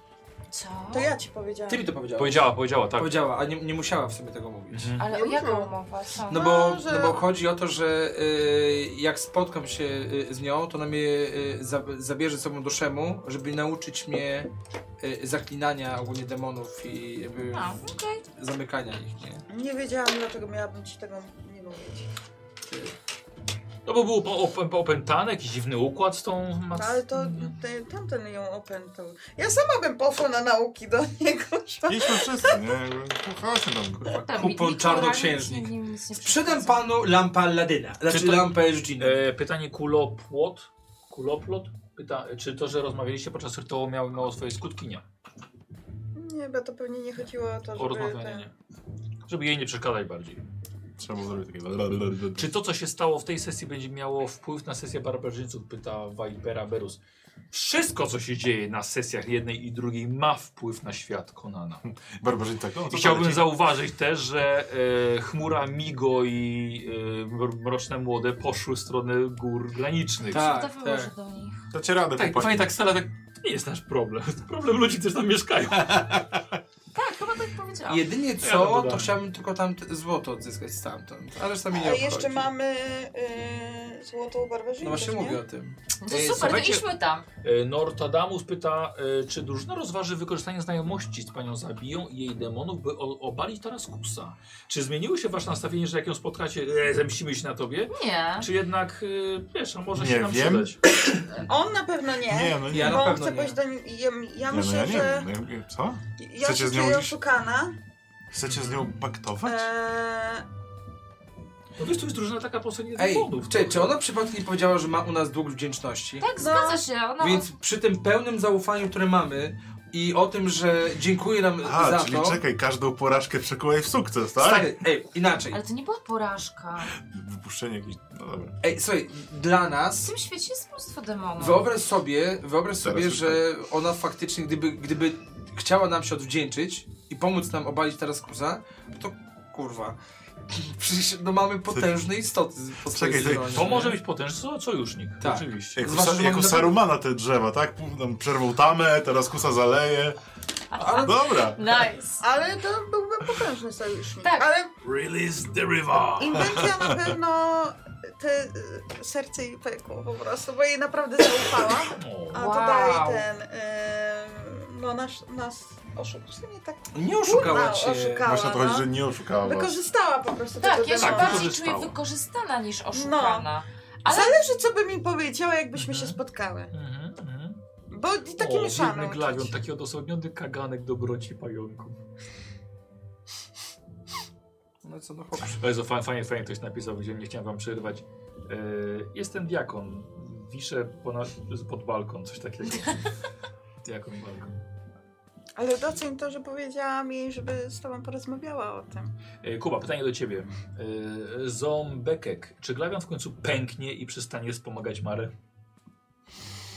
Co? To ja ci powiedziałam. Ty mi to powiedziałaś. Powiedziała, powiedziała, tak. Powiedziała, a nie, nie musiała w sobie tego mówić. Mhm. Ale Ja o jaką mówię. umowę? Co? No bo, No, że- no bo chodzi o to, że y, jak spotkam się y, z nią, to ona mnie y, za, zabierze ze sobą do Szemu, żeby nauczyć mnie y, zaklinania ogólnie demonów i jakby A, okej. zamykania ich, nie? Nie wiedziałam, dlaczego miałabym ci tego nie mówić. No bo był po- op- opętany, jakiś dziwny układ z tą No, mac... ale to te, tamten ją opętał. Ja sama bym poszła na nauki do niego. Jedźmy wszyscy, nie? Chodź tam. Tam Kupon nikt- nikt czarnoksiężnik. moralnie nic- nic nie Sprzedam przeszkadza. panu lampę Alladyna, znaczy Czy to- lampę Elżdżina. E, pytanie kulopłot. Kuloplot? Pyta, czy to, że rozmawialiście podczas rytuału miało, miało swoje skutki? Nie. Nie, bo to pewnie nie chodziło o to, żeby... O rozmawianie nie. Żeby jej nie przeszkadzać bardziej. Trzeba było zrobić takie... Czy to, co się stało w tej sesji, będzie miało wpływ na sesję barbarzyńców? Pyta Vipera Berus. Wszystko, co się dzieje na sesjach jednej i drugiej, ma wpływ na świat Konana. Barbarzyń tak, no, I to chciałbym poleci. zauważyć też, że e, chmura Migo i e, mro- mroczne młode poszły w stronę gór granicznych. Tak, To tak. wyłożę do nich. Dacie radę, Tak, chłopaki. fajnie tak stara, tak. To nie jest nasz problem. To problem ludzi, którzy tam mieszkają. Tak, chyba tak powiedziałam. Jedynie Ja bym co, dodał. to chciałbym tylko tam t- złoto odzyskać stamtąd, ale reszta mnie nie A obchodzi. jeszcze mamy y, złotą barbarzyńców, No właśnie nie? mówię o tym. No to Ej, super, to słuchajcie- idźmy tam. E, Nortadamus pyta, e, czy drużyna rozważy wykorzystanie znajomości z panią zabiją i jej demonów, by o- obalić Taraskusa. Czy zmieniło się wasze nastawienie, że jak ją spotkacie, e, zemścimy się na tobie? Tak. Nie. Czy jednak, e, wiesz, a może Nie się nam wiem. przydać? On na pewno nie. Nie, no nie. Ja bo na on pewno chce nie. pójść do nim. Ja, ja nie, myślę, no ja nie że. wiem. No, ja- Co? Ja Chcecie się z nią czuję gdzieś- oszukana. Chcecie z nią paktować? Eee, No wiesz, to jest drużyna taka po no. nie Ej, demonów. czy, czy ona przypadkiem nie powiedziała, że ma u nas dług wdzięczności? No. Tak, zgadza się. Ona Więc przy tym pełnym zaufaniu, które mamy i o tym, że dziękuję nam A, za czyli to... czekaj, każdą porażkę przekułaj w sukces, tak? Stary, ej, inaczej. Ale to nie była porażka. Wypuszczenie jakiejś... No dobra. Ej, słuchaj, dla W nas... tym świecie jest mnóstwo demonów. Wyobraź sobie, wyobraź sobie, już że ona faktycznie, gdyby, gdyby chciała nam się odwdzięczyć i pomóc nam obalić Taraskusa, to kurwa... Przecież no, mamy potężne istoty po swojej Czekaj, stronie, To nie? może być potężny so- sojusznik, Tak. oczywiście. Jak, u, Zwłaszcza, Sa- że jak u mamy do- Sarumana te drzewa, tak? Pół- Tam przerwał tamę, teraz kusa zaleje. Ale- Dobra. Nice. ale to byłby potężny sojusznik. Tak. Ale Release the river! inwencja na pewno te y, serce i pykło po prostu, bo jej naprawdę zaufała. O. A Wow. tutaj ten. y, no nas, nas oszukał. W sumie tak. Nie oszukała Kurwa, cię. oszukała. Masz na to chodzi, no. że nie oszukała was. Wykorzystała po prostu Tak, No. tego ja się Tak, demona. bardziej wykorzystała. czuję wykorzystana niż oszukana. Ale Zależy, co by mi powiedziała, jakbyśmy się Mhm. spotkały. Mhm, mhm. Bo i taki O, tak. biedny mieszany. glawion, taki odosobniony kaganek dobroci pająków. No co, no chłopcze. Bardzo fa- fajnie, fajnie ktoś napisał, gdzie nie chciałem wam przerywać. E, jestem diakon. Wiszę ponad, pod balkon, coś takiego. diakon balkon. Ale doceń to, że powiedziałam jej, żeby z tobą porozmawiała o tym. E, Kuba, pytanie do ciebie. E, Zombekek, czy Glawion w końcu pęknie i przestanie wspomagać Marę?